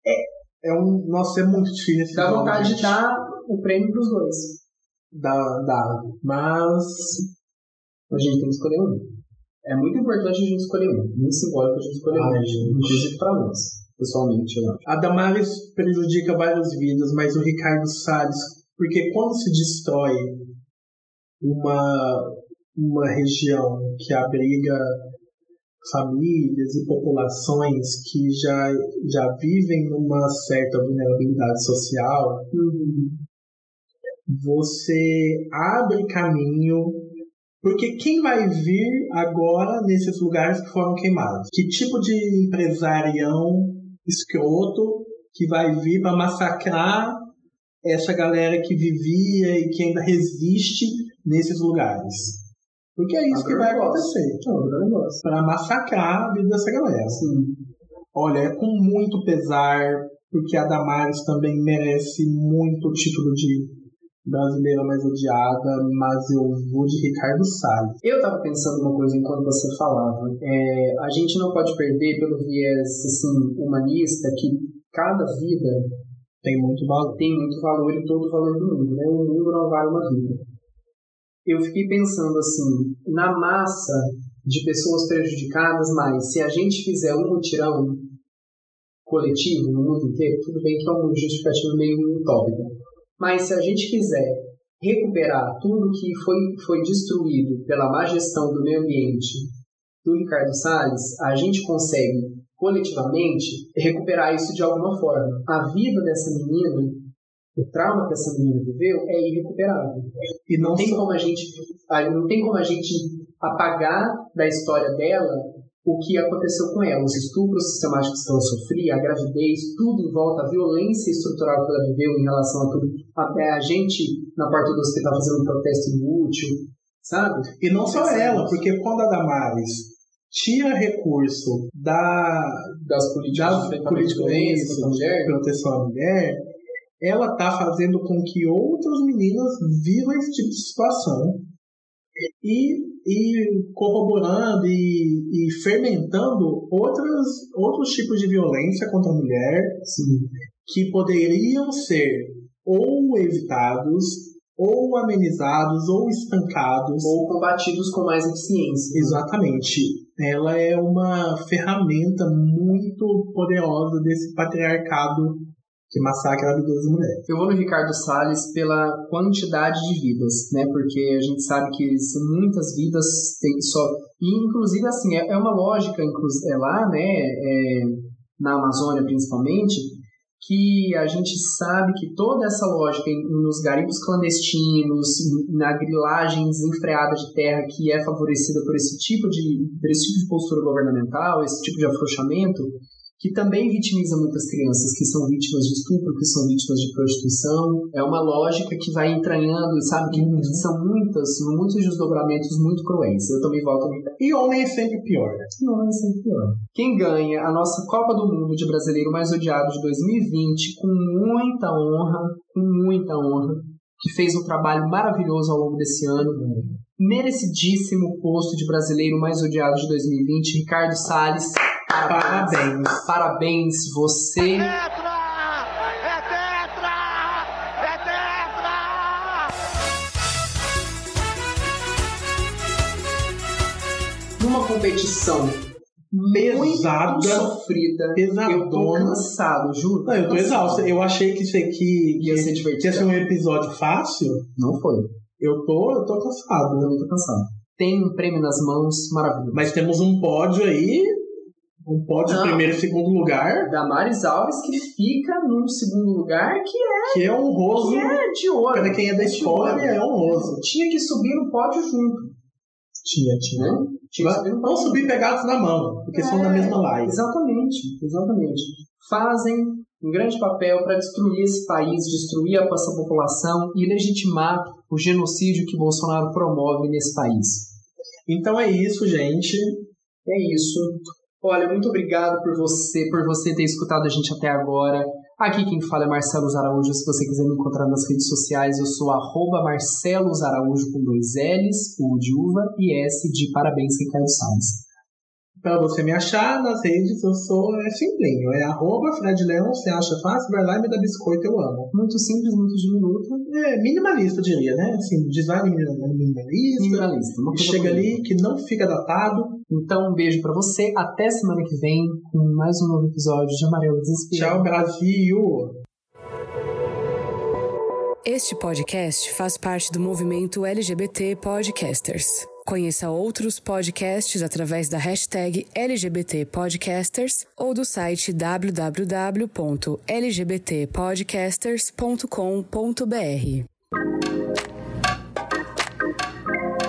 É um, nossa, é muito difícil. esse dá jogo, vontade de gente. dar o prêmio pros dois. Dá, dá. Mas A gente tem que escolher um. É muito importante a gente escolher um. Muito simbólico a gente escolher Ai, um. gente. Inclusive pra nós, pessoalmente, eu acho. a Damares prejudica várias vidas, mas o Ricardo Salles, porque quando se destrói uma, uma região que abriga famílias e populações que já, já vivem numa certa vulnerabilidade social, você abre caminho. Porque quem vai vir agora nesses lugares que foram queimados? Que tipo de empresarião escroto que vai vir para massacrar essa galera que vivia e que ainda resiste nesses lugares? Porque é isso que vai acontecer. Para massacrar a vida dessa galera. Olha, é com muito pesar, porque a Damares também merece muito o título de brasileira mais odiada, mas eu vou de Ricardo Salles. Eu tava pensando uma coisa enquanto você falava. É, a gente não pode perder pelo viés assim, humanista que cada vida Tem muito valor. tem muito valor e todo o valor do mundo, né? O mundo não vale uma vida. Eu fiquei pensando assim, na massa de pessoas prejudicadas, mas se a gente fizer um mutirão coletivo no mundo inteiro, tudo bem que é uma justificativa meio utópica, mas se a gente quiser recuperar tudo que foi, foi destruído pela má gestão do meio ambiente do Ricardo Salles, a gente consegue coletivamente recuperar isso de alguma forma. A vida dessa menina, o trauma que essa menina viveu é irrecuperável. E não Não tem só como a gente, a- não tem como a gente apagar da história dela o que aconteceu com ela, os estupros sistemáticos que ela sofria, a gravidez, tudo em volta, a violência estrutural que ela viveu em relação a tudo, até a gente na porta do hospital fazendo um protesto inútil, sabe? E não só Pensamos. ela, porque quando a Damares tira recurso da, Das políticas das de tratamento de políticas violência de contra a mulher, proteção à mulher, ela tá fazendo com que outras meninas vivam esse tipo de situação. E, e corroborando e, e fermentando outras, outros tipos de violência contra a mulher que poderiam ser ou evitados ou amenizados, ou estancados. Ou combatidos com mais eficiência. Exatamente. Ela é uma ferramenta muito poderosa desse patriarcado que massacra a vida das mulheres. Eu vou no Ricardo Salles pela quantidade de vidas, né? Porque a gente sabe que são muitas vidas tem só. E, inclusive, assim, é é uma lógica inclusive, é lá, né? é, na Amazônia, principalmente, que a gente sabe que toda essa lógica em- nos garimpos clandestinos, na grilagem desenfreada de terra que é favorecida por esse tipo de, por esse tipo de postura governamental, esse tipo de afrouxamento, que também vitimiza muitas crianças que são vítimas de estupro, que são vítimas de prostituição. É uma lógica que vai entranhando, sabe? Que são muitas, muitos desdobramentos muito cruéis. Eu também volto a E homem é sempre pior. que homem é sempre pior. Quem ganha a nossa Copa do Mundo de Brasileiro Mais Odiado de 2020, com muita honra, com muita honra, que fez um trabalho maravilhoso ao longo desse ano. Merecidíssimo posto de Brasileiro Mais Odiado de 2020, Ricardo Salles. Parabéns. Parabéns, você numa competição Pesada. muito sofrida. Eu tô Pesadona. cansado, juro. Não, eu tô exausto. Eu achei que isso aqui Ia ser que ia ser divertido. um episódio fácil. Não foi. Eu tô, eu tô cansado. Eu né? também tô cansado. Tem um prêmio nas mãos maravilhoso. Mas temos um pódio aí. Um pódio Não. primeiro e segundo lugar, é Damares Alves que fica num segundo lugar que que é honroso. é de ouro. Pra quem é da de ouro. né? história, é honroso. Tinha que subir no pódio junto, Tinha, tinha. né? Tinha que subir no Vão subir pegados na mão, porque são É. da mesma live. Exatamente, exatamente. Fazem um grande papel para destruir esse país, destruir a nossa população e legitimar o genocídio que Bolsonaro promove nesse país. Então é isso, gente. É isso. Olha, muito obrigado por você, por você ter escutado a gente até agora. Aqui quem fala é Marcelo Araújo. Se você quiser me encontrar nas redes sociais, eu sou arroba Marcelo Araújo com dois L's, U de uva e S de parabéns, Ricardo Salles. Pra você me achar nas redes, eu sou é simplinho. É arroba Fred Leon, você acha fácil, vai lá e me dá biscoito, eu amo. Muito simples, muito diminuto, É minimalista, eu diria, né? Assim, design minimalista. minimalista. Uma E coisa chega bonita. ali que não fica datado. Então, um beijo pra você. Até semana que vem com mais um novo episódio de Amarelo Desespero. Tchau, Brasil! Este podcast faz parte do movimento LGBT Podcasters. Conheça outros podcasts através da hashtag LGBT Podcasters ou do site www.lgbtpodcasters.com.br.